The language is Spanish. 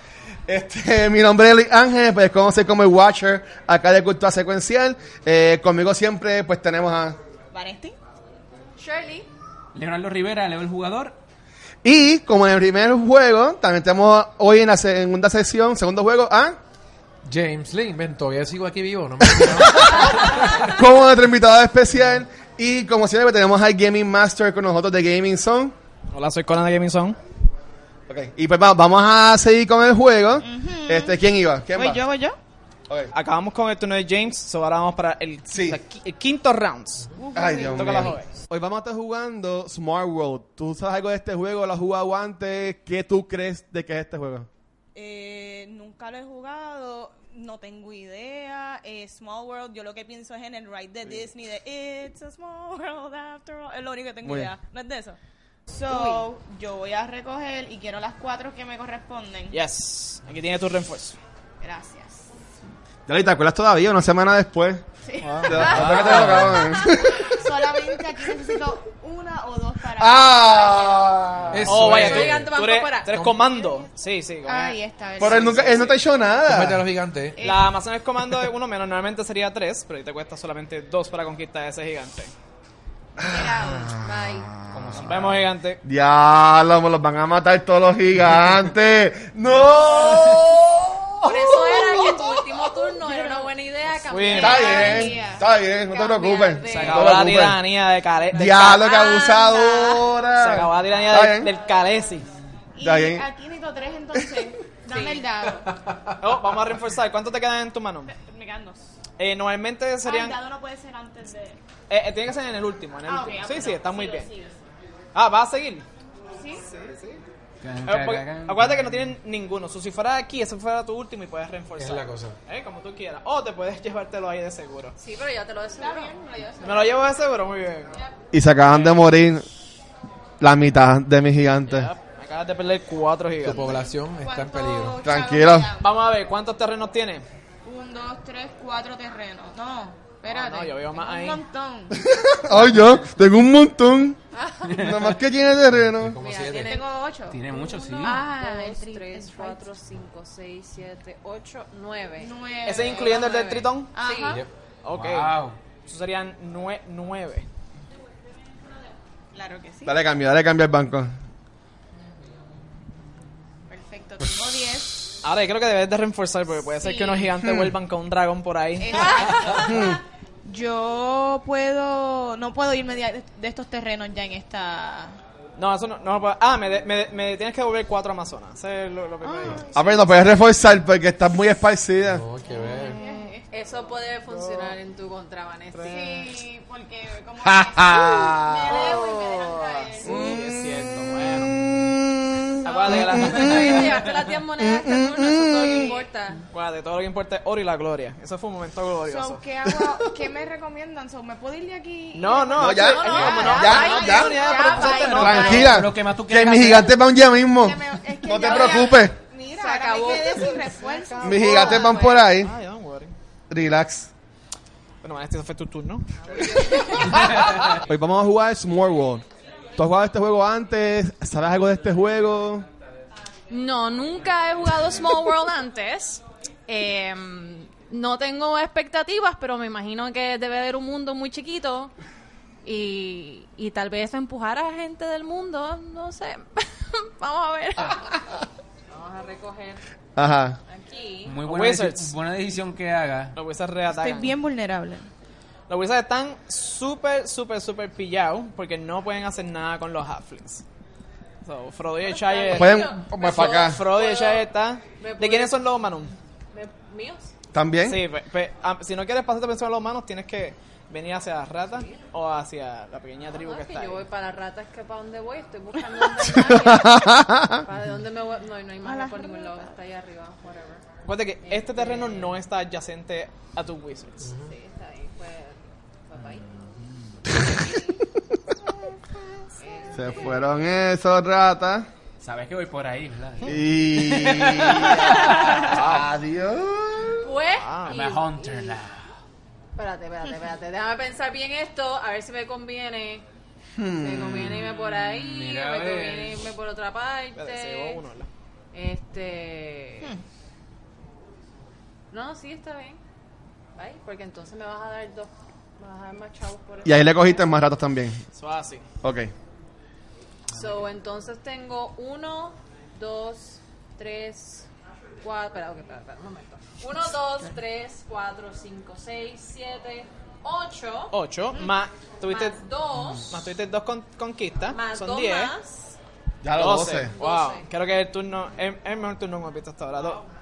Este, mi nombre es Luis Ángel, pues conoce como el Watcher acá de Cultura Secuencial. Eh, conmigo siempre pues tenemos a... Vanesti. Shirley. Leonardo Rivera, Leo el jugador. Y como en el primer juego, también tenemos hoy en la segunda sesión, segundo juego, a... James Lynn, ven, todavía sigo aquí vivo, no me como nuestra invitada especial. Y como siempre tenemos al Gaming Master con nosotros de Gaming Zone. Hola, soy Conan de Gaming Zone. Ok, Y pues va- vamos a seguir con el juego. Este, ¿quién iba? ¿Quién Voy va? yo, voy yo. Ok. Acabamos con el turno de James, so ahora vamos para el, Sí. la qui- el quinto rounds. Ay, Dios Toca la mío. joven. Hoy vamos a estar jugando Smart World. ¿Tú sabes algo de este juego? ¿Lo has jugado antes? ¿Qué tú crees de que es este juego? Eh, nunca lo he jugado, no tengo idea. Eh, small World, yo lo que pienso es en el ride de Disney de It's a Small World After All. Es lo único que tengo Muy idea. bien. No es de eso. So, yo voy a recoger y quiero las cuatro que me corresponden. Yes, aquí tiene tu refuerzo. Gracias. Dale, ¿te acuerdas todavía? Una semana después. Sí. Te- hasta que te lo acaban. Solamente aquí necesito una o dos para. ¡Ah! Eso Oh, vaya, es. tú, Gigante, tú van eres, para fuera. tú eres comando. Sí, sí. como- Ahí está. Pero él nunca, él no te ha hecho Cómete a nada. los gigantes. eh. La Amazon es comando de uno menos, normalmente sería tres, pero ahí te cuesta solamente dos para conquistar a ese gigante. Ah. Nos vemos, gigante. Diablo, me los van a matar todos los gigantes. ¡No! Por eso era que tu último turno era una buena idea cambiar. Está la bien, guía. está bien, no te preocupes. de- Se No acabó te la preocupes. tiranía de Cale. de Diablo, que Cal- abusadora. Se acabó la tiranía Está de- bien. del Calesi. Y Está bien. aquí necesito tres entonces. Dame el dado. Oh, vamos a reforzar. ¿Cuánto te quedan en tu mano? Me quedan dos. Eh, normalmente Ah, serían. el dado no puede ser antes de. Eh, eh, tiene que ser en el último. En el Ah, ok, último. ah, sí, bueno, sí, está muy sigo, bien. sigo, Ah, ¿vas a seguir? sigo. ¿Sí? Eh, porque acuérdate que no tienen ninguno. So, si fuera aquí, ese fuera tu último y puedes reforzar. Esa es la cosa. Eh, como tú quieras. O te puedes llevártelo ahí de seguro. Sí, pero ya te lo deseo. Me lo llevo de seguro, muy bien. Eh. Y se acaban de morir la mitad de mis gigantes. Ya, me acabas de perder cuatro Tu gigantes. población está en ¿Cuánto peligro. chavo Tranquilo. me dan? Vamos a ver, ¿cuántos terrenos tiene? Un, dos, tres, cuatro terrenos. No, espérate. No, no, yo veo más Tengo ahí. Un montón. Ay, yo tengo un montón. Nada más que tiene terreno. Como Mira, siete. tiene- Tengo ocho. Tiene muchos, sí. Ah, Dos, el tri- tres, tres, cuatro, cinco, seis, siete, ocho, nueve. Nueve. Ese incluyendo el del nueve. Tritón. Ajá. Yep. Ok. Wow. Eso serían nue- nueve. Claro que sí. Dale cambio, dale cambio al banco. Perfecto. Tengo diez. Ahora yo creo que debes de reforzar porque puede ser Sí. Eh. que unos Hmm. gigantes vuelvan con un dragón por ahí. Exacto. Yo puedo. No puedo irme de, de estos terrenos ya en esta. No, eso no, no lo puedo- Ah, me, de- me, de- me tienes que devolver cuatro Amazonas. Eso es lo, lo que puedo decir. A ver, Ah, no puedes reforzar porque estás muy esparcida. No, hay que ver. Eso puede funcionar en tu contra, Vanessa. Sí, porque como. Ja, ja. me debo y me dejan caer. Sí, es cierto, bueno. Mm. Acuérdate que Está bien, te la- llevaste las 10 monedas este turno, eso es todo lo que importa. Acuérdate, todo lo que importa es oro y la gloria. Eso fue un momento glorioso. So, ¿qué hago? ¿Qué me recomiendan? So, ¿Me puedo ir de aquí? No, no, No, ya, sí, no, como ya, ya, no hay ya. oportunidad, Ya, pero tú bye, sabes, no, no, Tranquila. pero lo que más tú que quieres mis hacer- gigantes van ya mismo. Que me- es que No te ya preocupes. voy a- Mira, Se ahora acabó. me quedé sin refuerzo. Mis gigantes van por ahí. Ay, Ah, don't worry. Relax. Bueno, Vanessa, eso fue tu turno. Hoy vamos a jugar Smart World. ¿Tú has jugado este juego antes? ¿Sabes algo de este juego? No, nunca he jugado Small World antes. Eh, no tengo expectativas, pero me imagino que debe haber un mundo muy chiquito. Y, y tal vez empujar a gente del mundo, no sé. Vamos a ver. Vamos a recoger Ajá. aquí. Mm. Muy buena, Wizards. deci- buena decisión que haga. Los Wizards reatacan. Estoy bien vulnerable. Los Wizards están súper, súper, súper pillados porque no pueden hacer nada con los Halflings. So, Frodo y Shire. Pueden pues, para acá. Frodo y Shire están. ¿Me ¿De quiénes son los humanos? ¿Me- ¿Míos? ¿También? Sí, pe- pe- ah, si no quieres pasarte pensando en los humanos, tienes que venir hacia las ratas o hacia la pequeña tribu No, que Ah, es que está yo voy ahí. para las ratas, que para dónde voy, estoy buscando dónde hay. ¿Para de dónde me voy? No, no hay más por ningún lado, está ahí arriba, whatever. Acuérdate que este terreno no está adyacente a tus wizards. Sí, está ahí, pues, papá. ahí. Se fueron esos ratas. Sabes que voy por ahí, ¿verdad? Y. Adiós. Pues, Ah, I'm a hunter now. Espérate, espérate, espérate. Déjame pensar bien esto, a ver si me conviene. Me conviene irme por ahí, Mira, a me ver. conviene irme por otra Espérate, se llevó parte. uno, Hmm. ¿verdad? Este. No, sí, está bien. Ay, porque entonces me vas a dar dos. Me vas a dar más chavos por Y ahí le cogiste más ratos también. Eso es así. Ok. So, entonces tengo uno, dos, tres, cuatro. Espera, ok, espera, espera, un momento. Uno, dos, tres, cuatro, cinco, seis, siete, ocho. Ocho, más Oh, tuviste, Más dos. más tuviste dos con- conquistas, Más son dos diez. ¿eh? más. Ah, Ya lo 12. Wow, Doce. creo que el turno, el, el mejor turno que hemos visto hasta ahora. Do-